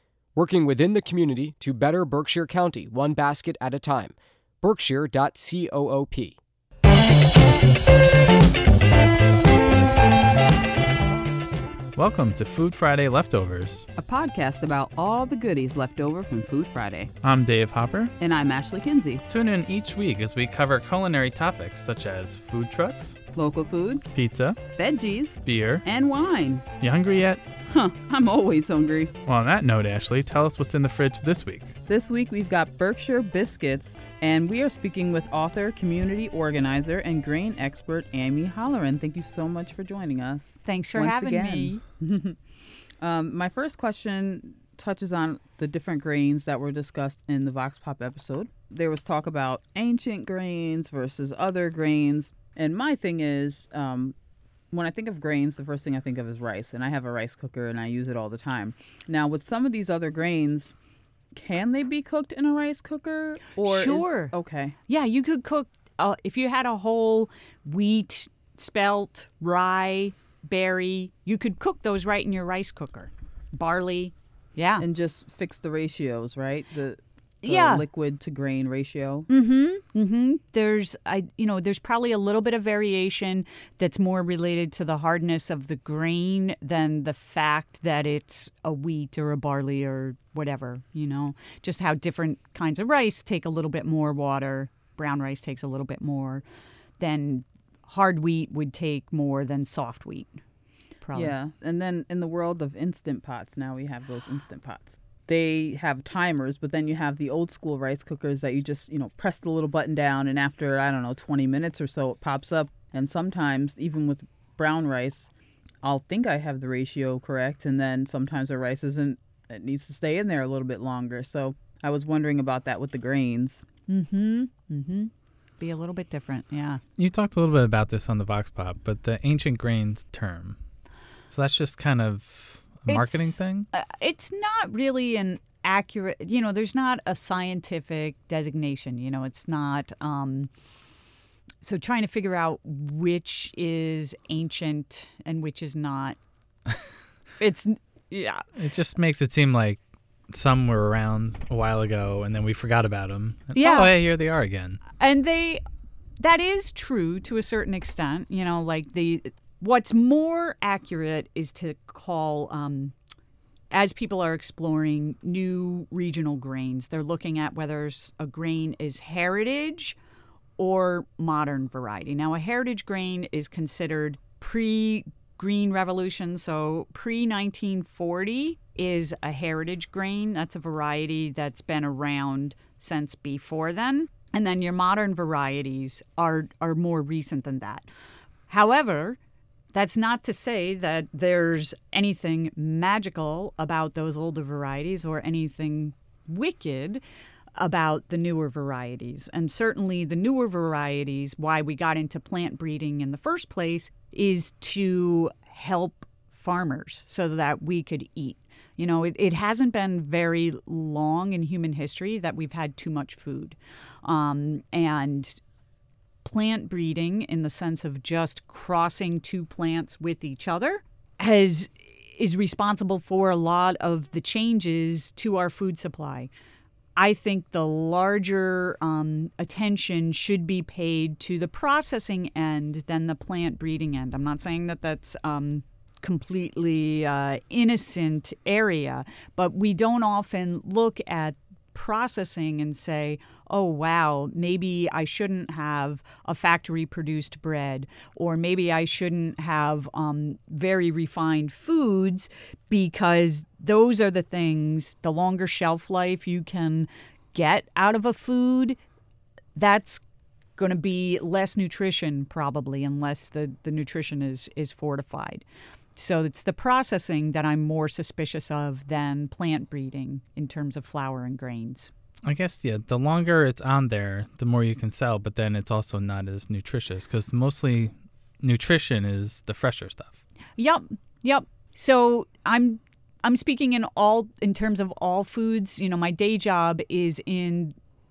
Working within the community to better Berkshire County, one basket at a time. Berkshire.coop. Welcome to Food Friday Leftovers. a podcast about all the goodies left over from Food Friday. I'm Dave Hopper. And I'm Ashley Kinsey. Tune in each week as we cover culinary topics such as food trucks, Local food, pizza, veggies, beer. and wine. You hungry yet? Huh, I'm always hungry. Well, on that note, Ashley, tell us what's in the fridge this week. This week we've got Berkshire biscuits, and we are speaking with author, community organizer, and grain expert Amy Halloran. Thank you so much for joining us. Thanks for having again. me. Um, my first question touches on the different grains that were discussed in the Vox Pop episode. There was talk about ancient grains versus other grains. And my thing is, um, when I think of grains, the first thing I think of is rice. And I have a rice cooker and I use it all the time. Now, with some of these other grains, can they be cooked in a rice cooker? Or is- Sure. okay. Yeah, you could cook uh, if you had a whole wheat, spelt, rye, berry. You could cook those right in your rice cooker. Barley, yeah. And just fix the ratios, right? The, the Yeah. liquid to grain ratio. Mm-hmm. Mm-hmm. There's I you know, there's probably a little bit of variation that's more related to the hardness of the grain than the fact that it's a wheat or a barley or whatever, you know. Just how different kinds of rice take a little bit more water. Brown rice takes a little bit more than hard wheat would take more than soft wheat. Probably. Yeah, and then in the world of instant pots, now we have those instant pots. They have timers, but then you have the old school rice cookers that you just, you know, press the little button down, and after, I don't know, 20 minutes or so, it pops up. And sometimes, even with brown rice, I'll think I have the ratio correct, and then sometimes the rice isn't, it needs to stay in there a little bit longer. So I was wondering about that with the grains. Mm-hmm. Mm-hmm. Be a little bit different, yeah. You talked a little bit about this on the Vox Pop, but the ancient grains term. So that's just kind of a marketing It's- thing? Uh, it's not really an accurate you know there's not a scientific designation you know it's not um so trying to figure out which is ancient and which is not it's yeah It just makes it seem like some were around a while ago and then we forgot about them. Yeah. Oh, hey, here they are again. and they that is true to a certain extent you know like the what's more accurate is to call um as people are exploring new regional grains they're looking at whether a grain is heritage or modern variety now a heritage grain is considered pre green revolution. So pre 1940 is a heritage grain. That's a variety that's been around since before then. And then your modern varieties are are more recent than that. However that's not to say that there's anything magical about those older varieties or anything wicked about the newer varieties. And certainly the newer varieties, why we got into plant breeding in the first place, is to help farmers so that we could eat. You know, it, it hasn't been very long in human history that we've had too much food. Um, and plant breeding in the sense of just crossing two plants with each other has is responsible for a lot of the changes to our food supply. I think the larger um, attention should be paid to the processing end than the plant breeding end. I'm not saying that that's um, completely uh, innocent area, but we don't often look at processing and say, oh, wow, maybe I shouldn't have a factory produced bread, or maybe I shouldn't have um, very refined foods because those are the things, the longer shelf life you can get out of a food, that's going to be less nutrition probably unless the, the nutrition is, is fortified. So it's the processing that I'm more suspicious of than plant breeding in terms of flour and grains. I guess yeah. The longer it's on there, the more you can sell. But then it's also not as nutritious because mostly nutrition is the fresher stuff. Yep, yep. So I'm I'm speaking in all in terms of all foods. You know, my day job is in